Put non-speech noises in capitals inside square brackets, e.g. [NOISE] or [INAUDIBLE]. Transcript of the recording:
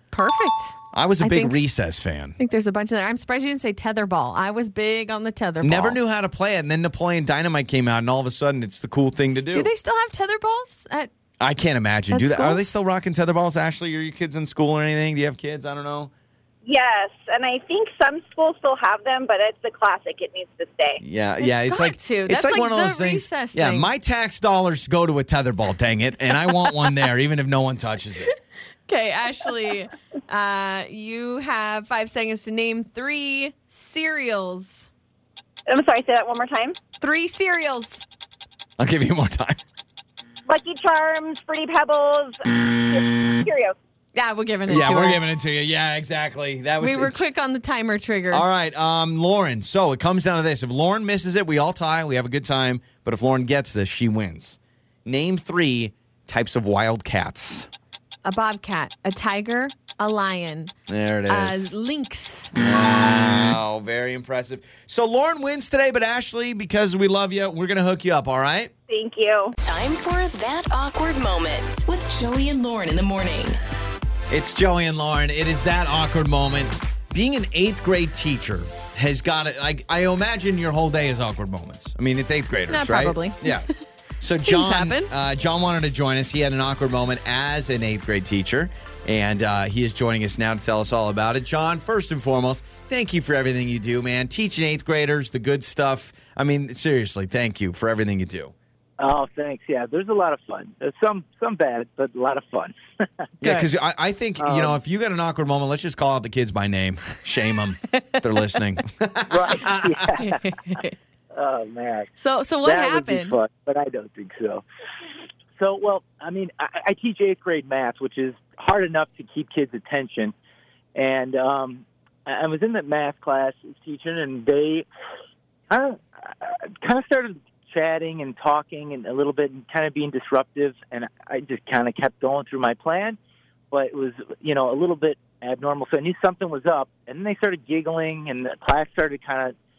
Perfect. I was a I big think- recess fan. I think there's a bunch of there. I'm surprised you didn't say tetherball. I was big on the tetherball. Never knew how to play it, and then Napoleon Dynamite came out, and all of a sudden, it's the cool thing to do. Do they still have tetherballs at I can't imagine. At Do they, are they still rocking tetherballs? Ashley, are your kids in school or anything? Do you have kids? I don't know. Yes, and I think some schools still have them, but it's the classic. It needs to stay. Yeah, It's yeah. It's got like to. it's That's like, like one of those things. recess Yeah, thing. my tax dollars go to a tetherball. Dang it, and I want one there, even if no one touches it. [LAUGHS] Okay, Ashley, uh, you have five seconds to name three cereals. I'm sorry, say that one more time. Three cereals. I'll give you more time. Lucky Charms, Fruity Pebbles, Cheerios. Yeah, we're giving it Yeah, to we're her. giving it to you. Yeah, exactly. That was we were quick on the timer trigger. All right, um, Lauren. So it comes down to this: if Lauren misses it, we all tie. We have a good time. But if Lauren gets this, she wins. Name three types of wild cats. A bobcat, a tiger, a lion, There it is. a lynx. Wow, very impressive. So Lauren wins today, but Ashley, because we love you, we're gonna hook you up. All right. Thank you. Time for that awkward moment with Joey and Lauren in the morning. It's Joey and Lauren. It is that awkward moment. Being an eighth grade teacher has got it. Like I imagine your whole day is awkward moments. I mean, it's eighth graders, Not right? probably. [LAUGHS] Yeah. So John, uh, John wanted to join us. He had an awkward moment as an eighth grade teacher, and uh, he is joining us now to tell us all about it. John, first and foremost, thank you for everything you do, man. Teaching eighth graders the good stuff. I mean, seriously, thank you for everything you do. Oh, thanks. Yeah, there's a lot of fun. There's some some bad, but a lot of fun. [LAUGHS] Yeah, because I, I think you know if you got an awkward moment, let's just call out the kids by name, shame them. they're listening. [LAUGHS] right? [LAUGHS] Yeah. oh man, So, so what that would be happened? fun, but I don't think so. So, well, I mean, I, I teach eighth grade math, which is hard enough to keep kids' attention. And um, I I was in that math class teaching, and they kind of kind of started chatting and talking and a little bit and kind of being disruptive. And I just kind of kept going through my plan, but it was you know a little bit abnormal. So I knew something was up, and then they started giggling, and the class started kind of